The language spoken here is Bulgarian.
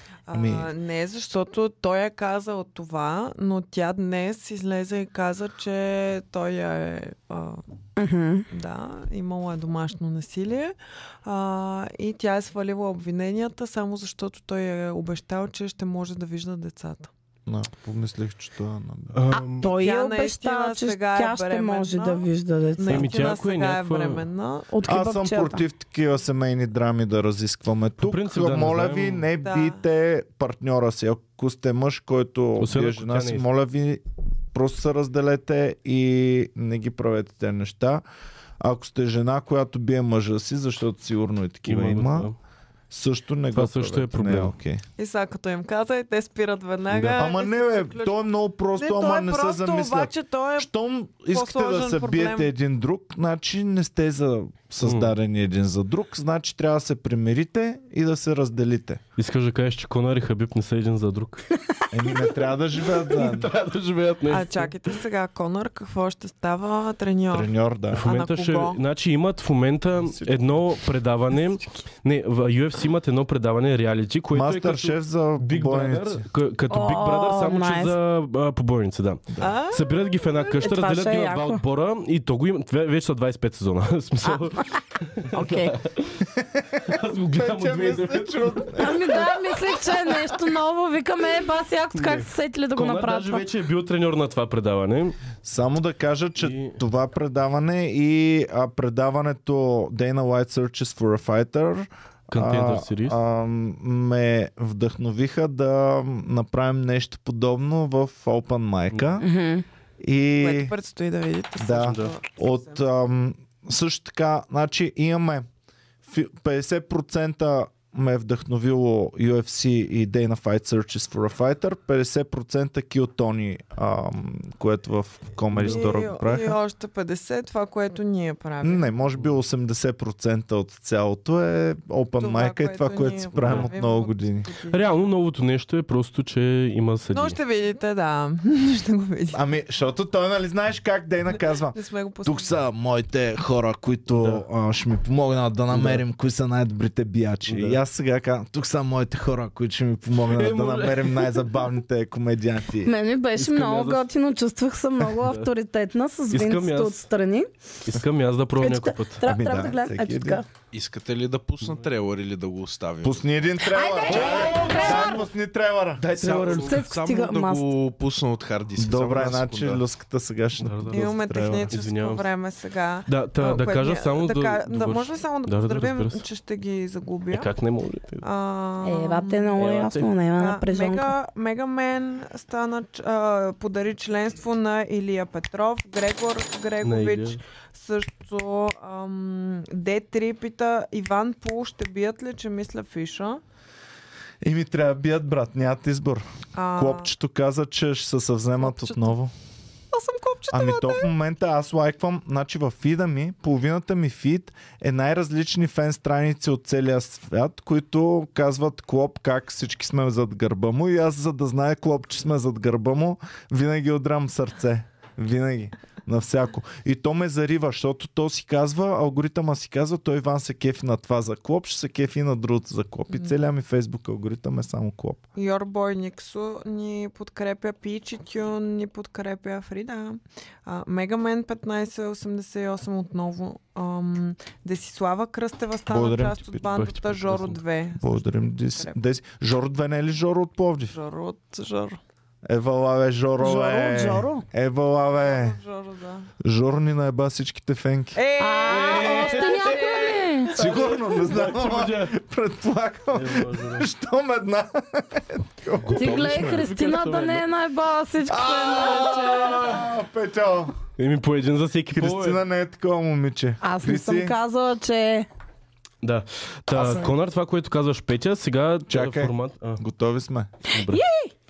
Ами- А, не, защото той е казал това, но тя днес излезе и каза, че той я е... А, Мгм. да, имала е домашно насилие а, и тя е свалила обвиненията, само защото той е обещал, че ще може да вижда децата. На, помислих, че това е на... А, Той Тя е наистина обещал, че сега е тя ще бременна. може да вижда деца. Еми, тя Наистина ако е сега е някаква- бременна. От Аз съм кебапчета. против такива семейни драми да разискваме тук. принцип, да, не моля знаем. ви, не Да. бийте партньора си. Ако сте мъж, който Освен бие ако жена тя си, не е- иска. моля ви, просто се разделете и не ги правете те неща. Ако сте жена, която бие мъжа си, защото сигурно и такива има, го това. също не Това го също е правете. Не, проблем. окей. И сега като им каза, и те спират веднага. Да. и Ама се не, бе, приключва. то е много Не, просто, той ама е не се просто, замислят. Обаче той е Щом искате да по-сложен се проблем. биете един друг, значи не сте за създадени един за друг, значи трябва да се примирите и да се разделите. Искаш да кажеш, че Конар и Хабиб не са един за друг. Еми не трябва да живеят заедно. Трябва да живеят А нещо. чакайте сега, Конър, какво ще става треньор? Треньор, да. В момента на ще. кого? Значи имат в момента едно предаване. Не, в UFC си имат едно предаване реалити, което е Мастер като шеф за Big бойници. Brother, к- като Big О, Brother, само че nice. за а, побойници, да. А? Събират ги в една Е, къща, това ще разделят е ги на два яко. отбора и то го има. това Вече са 25 сезона. В смисъл, Окей. аз го гледам от Тя мисля, 2009. че от- Ами да, мислех, че е нещо ново. Викаме, е, бас, яко как се сетили да го Конар даже направят. вече е бил треньор на това предаване. Само да кажа, че И- това предаване и а, предаването Dana White Searches for a Fighter а, Contender Series. а, ме вдъхновиха да направим нещо подобно в Open Mic. Мгм. И Което предстои да видите. Да. също. от ам, също така, значи имаме фи- 50% ме е вдъхновило UFC и Dana Fight Searches for a Fighter, 50% Kill Tony, ам, което в Comedy Store го и, и правиха. още 50, това, което ние правим. Не, може би 80% от цялото е Open Това, Mic и това, което което ние си правим от правим много от- години. Реално новото нещо е просто, че има съди. Но ще видите, да. ще го видите. Ами, защото той, нали знаеш как Дейна казва? Не сме го пуснали. Тук са моите хора, които Да. да. а, ще ми помогнат да намерим да. кои са най-добрите биячи. Да. Да. И аз сега казвам, тук са моите хора, които ще ми помогнат Е, да моля. намерим най-забавните комедианти. Мен ми беше Искам и аз много да- готино, чувствах се много авторитетна с Искам и аз. винците отстрани. Искам и аз да Е, Ето пробвам някой така, път. тря- Ами Трябва да, да гледам. всеки Ето един. така. Искате ли да пусна трейлър или да го оставим? Пусни един трейлър! Чакай, Да, пусни трейлъра! Е, Дай трейлъра, само, Люцев, само стига, да маст. го пусна от хард диска. Добре, само една значи секунда. люската сега ще... Да, да, да. Имаме Трябва. техническо Извинявам се. време сега. Да, та, а, да което кажа ние- само да, така, да, довърша. може ли само да, Да, да, да, поздравим, разбира се. че ще ги загубя? Е, как не може? А, Е, бате, много е Ева, ясно, не е а, напреженка. Мега, Мегамен стана, ч- а, подари членство на Илия Петров, Грегор Грегович, Илия. също ам, D3 пита, Иван Пул ще бият ли, че мисля фиша? И ми трябва да бият, брат, нямат избор. А, Клопчето каза, че ще се съвземат отново. Аз съм копче. Ами то в момента аз лайквам, значи във фида ми, половината ми фид е най-различни фен страници от целия свят, които казват Клоп как всички сме зад гърба му и аз за да знае Клоп, че сме зад гърба му, винаги удрям сърце. Винаги. На всяко. И то ме зарива, защото то си казва, алгоритъма си казва, той Иван се кефи на това за клоп, ще се кефи на другото за клоп. И целият ми фейсбук алгоритъм е само клоп. Йорбой Никсо ни подкрепя, Пичи Тюн ни подкрепя, Фрида. А, Мегамен 1588 отново. Ам, Десислава Кръстева стана Благодарим част ти, от Пичи, бахте бандата прекрасна. Жоро 2. Благодарим. Деси. Деси. Жоро две не е ли Жоро от Пловдив? Жоро от Жоро. Евалаве, Жоро, е. Жоро, бе. Жоро. Евалаве. Жоро, да. Жоро ни наеба всичките фенки. Е, А, още някой ли? Сигурно, не знам, Значи, ама предполагам. Е. Щом една. Ти гледай Христина да не е най-бала всичко. А, Петя, Еми по един за всеки пол, е. Кристина не е такова момиче. Аз не съм Кристи, казала, че... Да. Та, Конар, това, което казваш Петя, сега Чакай. този формат... А, Готови сме. добре.